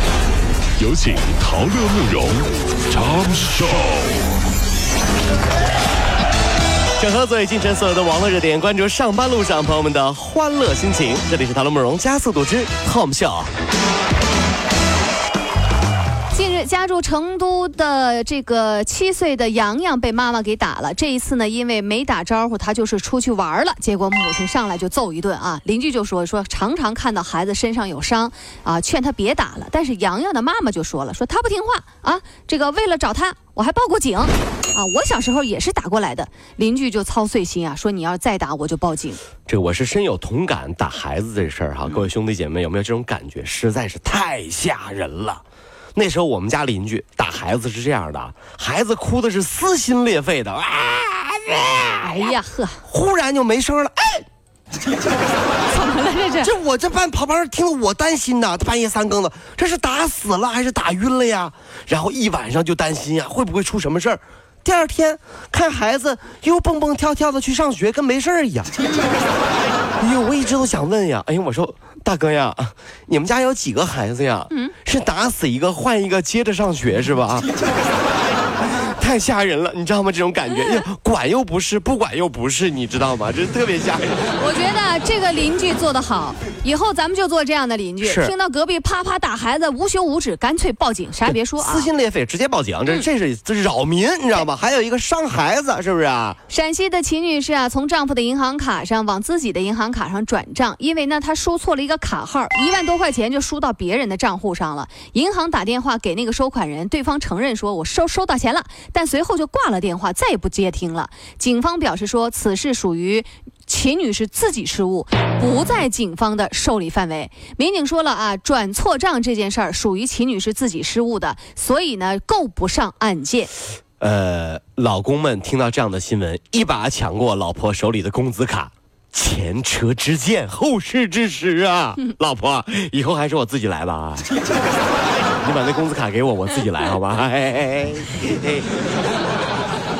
有请陶乐慕容长寿。整合最近城所有的网络热点，关注上班路上朋友们的欢乐心情。这里是陶乐慕容加速度之 Tom 秀。家住成都的这个七岁的洋洋被妈妈给打了。这一次呢，因为没打招呼，他就是出去玩了，结果母亲上来就揍一顿啊！邻居就说说常常看到孩子身上有伤啊，劝他别打了。但是洋洋的妈妈就说了，说他不听话啊，这个为了找他，我还报过警啊！我小时候也是打过来的。邻居就操碎心啊，说你要再打我就报警。这我是深有同感，打孩子这事儿哈，各位兄弟姐妹有没有这种感觉？实在是太吓人了。那时候我们家邻居打孩子是这样的，孩子哭的是撕心裂肺的，啊！哎呀呵，忽然就没声了，哎，怎么了这是？这我这半旁边听得我担心呐，半夜三更的，这是打死了还是打晕了呀？然后一晚上就担心呀，会不会出什么事儿？第二天看孩子又蹦蹦跳跳的去上学，跟没事儿一样。哎呦，我一直都想问呀，哎呦，我说大哥呀，你们家有几个孩子呀？嗯，是打死一个换一个接着上学是吧？太吓人了，你知道吗？这种感觉，管又不是，不管又不是，你知道吗？这特别吓人。我觉得这个邻居做得好，以后咱们就做这样的邻居。听到隔壁啪啪打孩子，无休无止，干脆报警，啥也别说啊，撕心裂肺，直接报警。这这是这扰民，你知道吗？还有一个伤孩子，是不是啊？陕西的秦女士啊，从丈夫的银行卡上往自己的银行卡上转账，因为呢，她输错了一个卡号，一万多块钱就输到别人的账户上了。银行打电话给那个收款人，对方承认说：“我收收到钱了。”但随后就挂了电话，再也不接听了。警方表示说，此事属于秦女士自己失误，不在警方的受理范围。民警说了啊，转错账这件事儿属于秦女士自己失误的，所以呢，够不上案件。呃，老公们听到这样的新闻，一把抢过老婆手里的工资卡，前车之鉴，后事之师啊！老婆，以后还是我自己来吧啊！你把那工资卡给我，我自己来，好吧？